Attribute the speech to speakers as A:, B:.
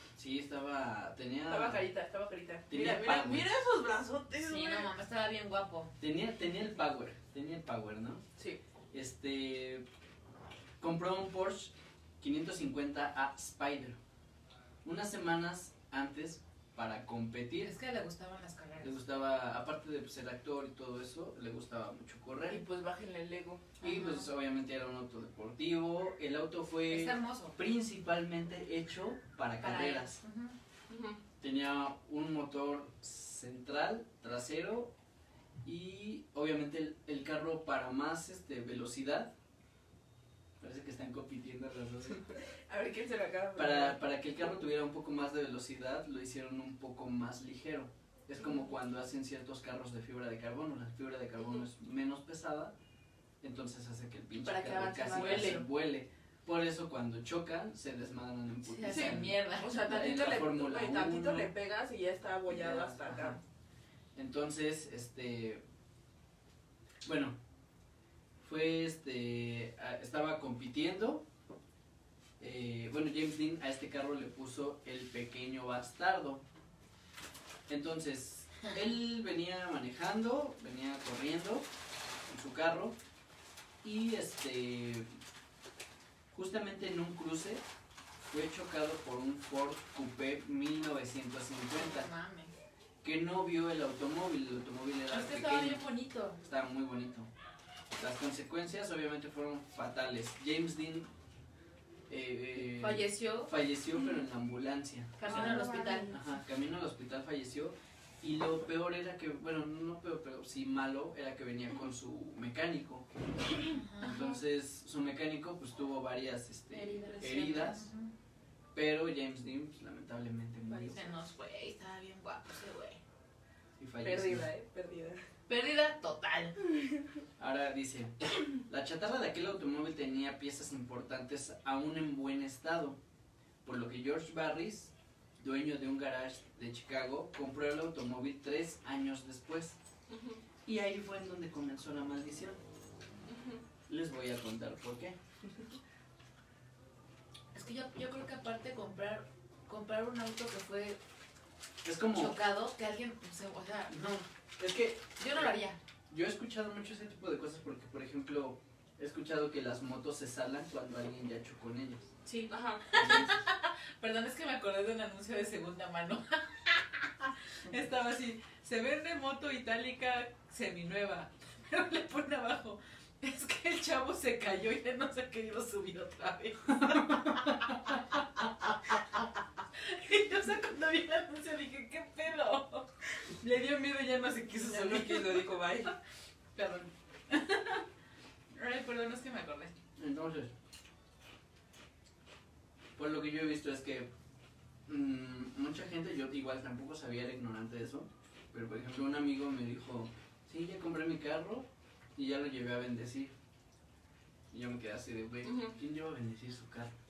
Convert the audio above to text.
A: sí, estaba, tenía,
B: Estaba carita, estaba carita.
A: Tenía
B: Mira, mira,
A: power.
B: mira esos brazotes,
C: Sí, no mames, estaba bien guapo.
A: tenía, tenía el power, tenía el power, ¿no?
B: Sí.
A: Este, compró un Porsche 550A Spider, unas semanas antes para competir.
C: Es que le gustaban las carreras.
A: Le gustaba, aparte de ser actor y todo eso, le gustaba mucho
B: Y
A: correr.
B: pues bájenle el ego.
A: Y
C: Ajá.
A: pues obviamente era un auto deportivo. El auto fue principalmente hecho para,
C: Para
A: carreras. Tenía un motor central, trasero y obviamente el, el carro para más este, velocidad. Parece que están compitiendo las dos.
B: A ver quién se la acaba.
A: Para, para que el carro tuviera un poco más de velocidad, lo hicieron un poco más ligero. Es como cuando hacen ciertos carros de fibra de carbono. La fibra de carbono es menos pesada, entonces hace que el pinche
B: Para que
A: carro
B: avance
A: casi vuele. Por eso cuando chocan, se desmadran en putiza.
C: hace mierda.
B: O sea, tantito, le,
A: Fórmula
B: güey, tantito
A: 1.
B: le pegas y ya está abollado hasta acá.
A: ajá. Entonces, este, bueno, fue este, estaba compitiendo. eh, bueno, James Dean a este carro le puso el pequeño bastardo. Entonces, él venía manejando, venía corriendo en su carro y este, justamente en un cruce fue chocado por un Ford Coupé 1950
C: Mames.
A: que no vio el automóvil, el automóvil era
C: Es que estaba bien bonito.
A: estaba muy bonito. Las consecuencias obviamente fueron fatales. James Dean eh, eh,
C: Falleció.
A: falleció pero en la ambulancia.
C: Camino
B: Ah,
C: al
B: no
C: hospital.
A: Ajá, camino al hospital falleció y lo peor era que, bueno, no peor, pero sí malo, era que venía con su mecánico. Entonces su mecánico pues tuvo varias este,
C: Heridas.
A: pero James Dean pues, lamentablemente murió
C: Se nos fue, estaba bien guapo ese güey.
A: y falleció.
B: Perdida, eh, perdida.
C: Pérdida total.
A: Ahora dice, la chatarra de aquel automóvil tenía piezas importantes aún en buen estado, por lo que George Barris, dueño de un garage de Chicago, compró el automóvil tres años después. Y ahí fue en donde comenzó la maldición. Les voy a contar por qué.
C: Es que yo, yo creo que aparte comprar comprar un auto que fue
A: Es como,
C: chocado, que alguien, sea, o sea, no,
A: es que
C: yo no lo haría.
A: yo he escuchado mucho ese tipo de cosas porque, por ejemplo, he escuchado que las motos se salan cuando alguien ya chocó en ellas.
C: Sí.
B: Ajá.
C: Perdón, es que me acordé de un anuncio de segunda mano. Estaba así, se vende moto itálica seminueva, pero le pone abajo. Es que el chavo se cayó y ya no se ha querido subir otra vez. y yo, o sea, cuando vi el anuncio dije, ¿qué pedo? Le dio miedo y ya no se quiso
B: Ya
C: subir.
B: quiso, dijo bye.
C: Perdón. Ay, perdón, es que me acordé.
A: Entonces, pues lo que yo he visto es que mm, mucha gente, yo igual tampoco sabía, era ignorante de eso, pero por ejemplo un amigo me dijo, sí, ya compré mi carro y ya lo llevé a bendecir. Y yo me quedé así de, güey. ¿quién lleva a bendecir su carro?